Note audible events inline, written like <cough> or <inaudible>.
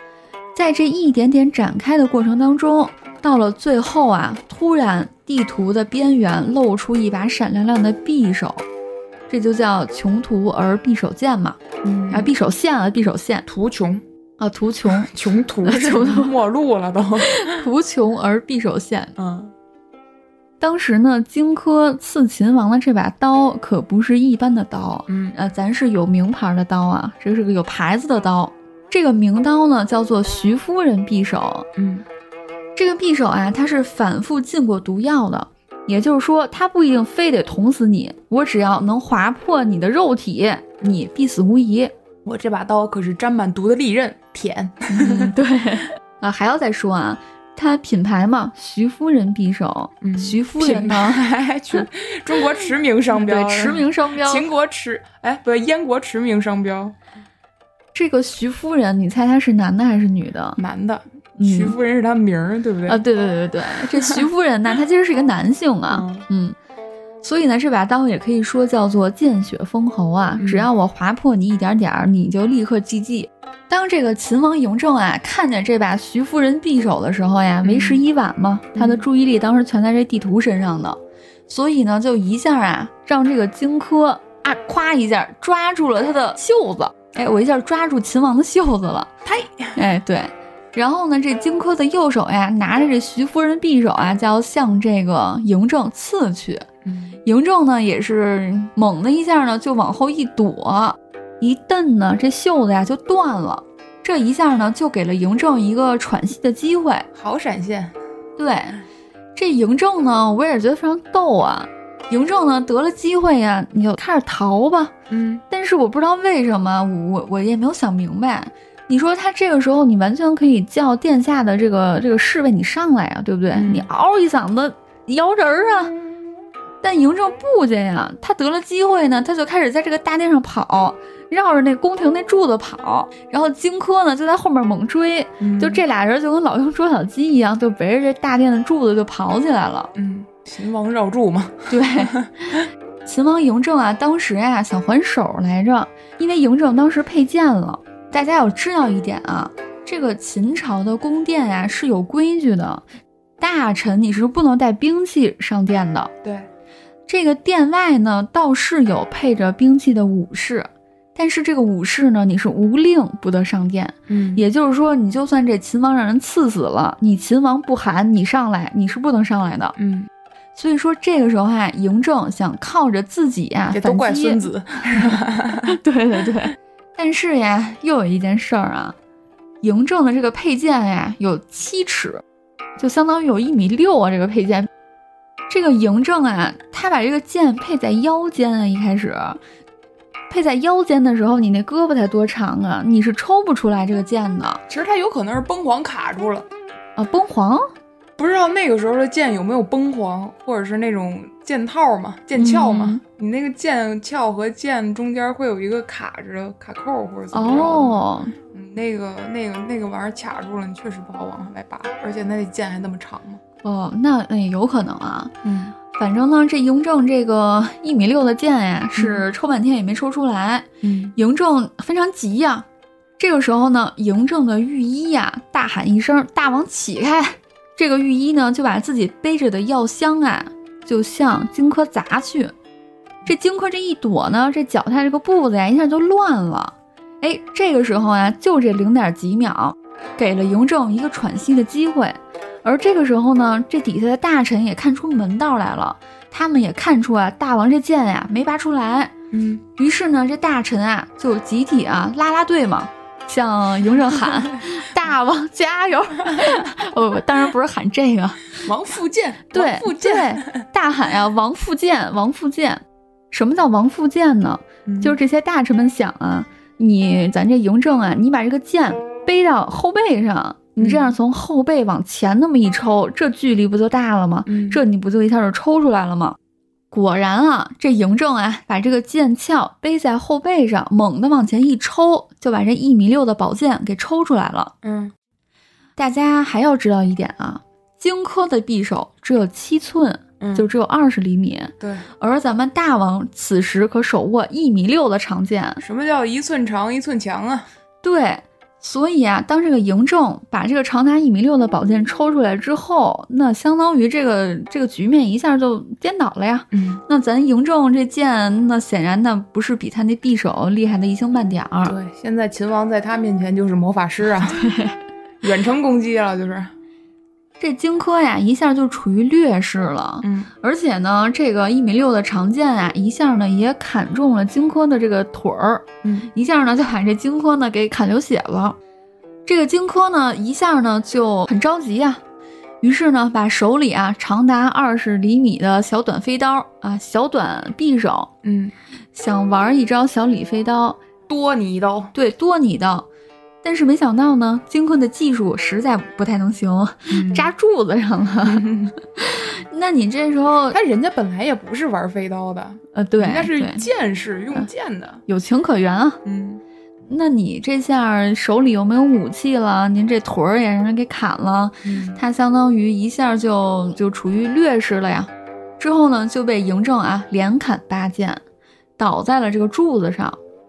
在这一点点展开的过程当中，到了最后啊，突然地图的边缘露出一把闪亮亮的匕首，这就叫穷途而匕首见嘛，嗯啊，匕首现啊，匕首现图穷，啊，图穷， <laughs> 穷途穷途末路了 <laughs> 都。图穷而匕首现。嗯，当时呢，荆轲刺秦王的这把刀可不是一般的刀，嗯呃，咱是有名牌的刀啊，这是个有牌子的刀。这个名刀呢，叫做徐夫人匕首。嗯这个匕首啊，它是反复浸过毒药的，也就是说，它不一定非得捅死你，我只要能划破你的肉体，你必死无 <laughs> 疑。 <laughs> 我这把刀可是沾满毒的利刃，舔。嗯、对，啊，还要再说啊，它品牌嘛，徐夫人匕首，嗯徐夫人呢，还哎去中国驰名商标，对，驰名商标。秦国驰，哎，不，燕国驰名商标，这个徐夫人，你猜她是男的还是女的？男的，嗯徐夫人是他名儿，对不对？啊，对对 <laughs> 对对，这徐夫人呢，她其实是一个男性啊，嗯，所以呢，这把刀也可以说叫做见血封喉啊，嗯只要我划破你一点点儿，你就立刻 GG。当这个秦王嬴政啊看见这把徐夫人匕首的时候呀，为时已晚嘛，他的注意力当时全在这地图身上呢，所以呢，就一下啊让这个荆轲啊咵一下抓住了他的袖子，哎，我一下抓住秦王的袖子了，呸！哎，对。然后呢，这荆轲的右手呀，拿着这徐夫人匕首啊，就要向这个嬴政刺去。嗯嬴政呢，也是猛的一下呢，就往后一躲，一蹬呢，这袖子呀就断了。这一下呢，就给了嬴政一个喘息的机会。好闪现，对，这嬴政呢，我也是觉得非常逗啊。嬴政呢，得了机会呀，你就开始逃吧。嗯，但是我不知道为什么，我我我也没有想明白。你说他这个时候，你完全可以叫殿下的这个这个侍卫你上来啊，对不对？嗯你嗷一嗓子摇人儿啊！但嬴政不这样，他得了机会呢，他就开始在这个大殿上跑，绕着那宫廷那柱子跑，然后荆轲呢就在后面猛追，嗯就，这俩人就跟老鹰捉小鸡一样，就围着这大殿的柱子就跑起来了。嗯，秦王绕柱 <laughs> 嘛，对，秦王嬴政啊，当时啊想还手来着，因为嬴政当时佩剑了。大家要知道一点啊，这个秦朝的宫殿呀、是有规矩的，大臣你是不能带兵器上殿的。对，这个殿外呢，倒是有配着兵器的武士，但是这个武士呢，你是无令不得上殿。嗯也就是说，你就算这秦王让人刺死了，你秦王不喊你上来，你是不能上来的。嗯，所以说这个时候啊，嬴政想靠着自己呀、这啊反都怪击孙。子， <laughs> 对对对。但是呀，又有一件事儿啊，嬴政的这个佩剑呀有七尺，就相当于有一米六啊。这个佩剑，这个嬴政啊，他把这个剑配在腰间啊，一开始。配在腰间的时候，你那胳膊才多长啊？你是抽不出来这个剑的啊！其实他有可能是崩簧卡住了。崩黄不知道那个时候的剑有没有崩簧，或者是那种剑套嘛、剑鞘嘛？嗯你那个剑鞘和剑中间会有一个卡着的卡扣或者怎么着的。哦，嗯，那个、那个、那个玩意儿卡住了，你确实不好往上来拔，而且那剑还那么长嘛。哦，那那有可能啊。嗯反正呢，这嬴政这个一米六的剑呀，是抽半天也没抽出来。嗯嬴政非常急呀、这个时候呢，嬴政的御医呀、大喊一声：“大王起开！”这个御医呢就把自己背着的药箱啊，就向荆轲砸去。这荆轲这一躲呢，这脚下这个步子呀一下就乱了。哎，这个时候啊，就这零点几秒，给了嬴政一个喘息的机会。而这个时候呢，这底下的大臣也看出门道来了，他们也看出啊，大王这剑呀没拔出来，嗯，于是呢，这大臣啊就集体啊拉拉队嘛，向嬴政喊：“ <laughs> 大王加油！” <laughs> 哦，不当然不是喊这个，王复剑， <laughs> 对王复剑，对，大喊呀、王复建，王复建。”什么叫王复建呢？嗯就是这些大臣们想啊，你咱这嬴政啊，你把这个剑背到后背上，你这样从后背往前那么一抽，这距离不就大了吗？嗯这你不就一下就抽出来了吗？果然啊，这嬴政啊，把这个剑鞘背在后背上，猛地往前一抽，就把这一米六的宝剑给抽出来了。嗯大家还要知道一点啊，荆轲的匕首只有七寸，嗯就只有二十厘米，对，而咱们大王此时可手握一米六的长剑。什么叫一寸长一寸强啊？对，所以啊，当这个嬴政把这个长达一米六的宝剑抽出来之后，那相当于这个这个局面一下就颠倒了呀。嗯，那咱嬴政这剑，那显然那不是比他那匕首厉害的一星半点儿。对，啊现在秦王在他面前就是魔法师 <laughs> 啊，远程攻击了，就是，这荆轲呀，一下就处于劣势了。嗯而且呢，这个一米六的长剑啊，一下呢也砍中了荆轲的这个腿儿，嗯一下呢就把这荆轲呢给砍流血了。这个荆轲呢一下呢就很着急呀、于是呢把手里啊长达二十厘米的小短飞刀啊小短匕首，嗯，想玩一招小李飞刀，多你一刀，对，多你的。但是没想到呢，荆轲的技术实在不太能行，嗯扎柱子上了。 <laughs> 嗯。那你这时候，但人家本来也不是玩飞刀的，呃，对，人家是对嗯剑士，用剑的。有情可原啊。嗯那你这下儿手里又没有武器了，您这腿儿也让人给砍了，嗯他相当于一下就就处于劣势了呀。之后呢，就被嬴政啊连砍八剑，倒在了这个柱子上。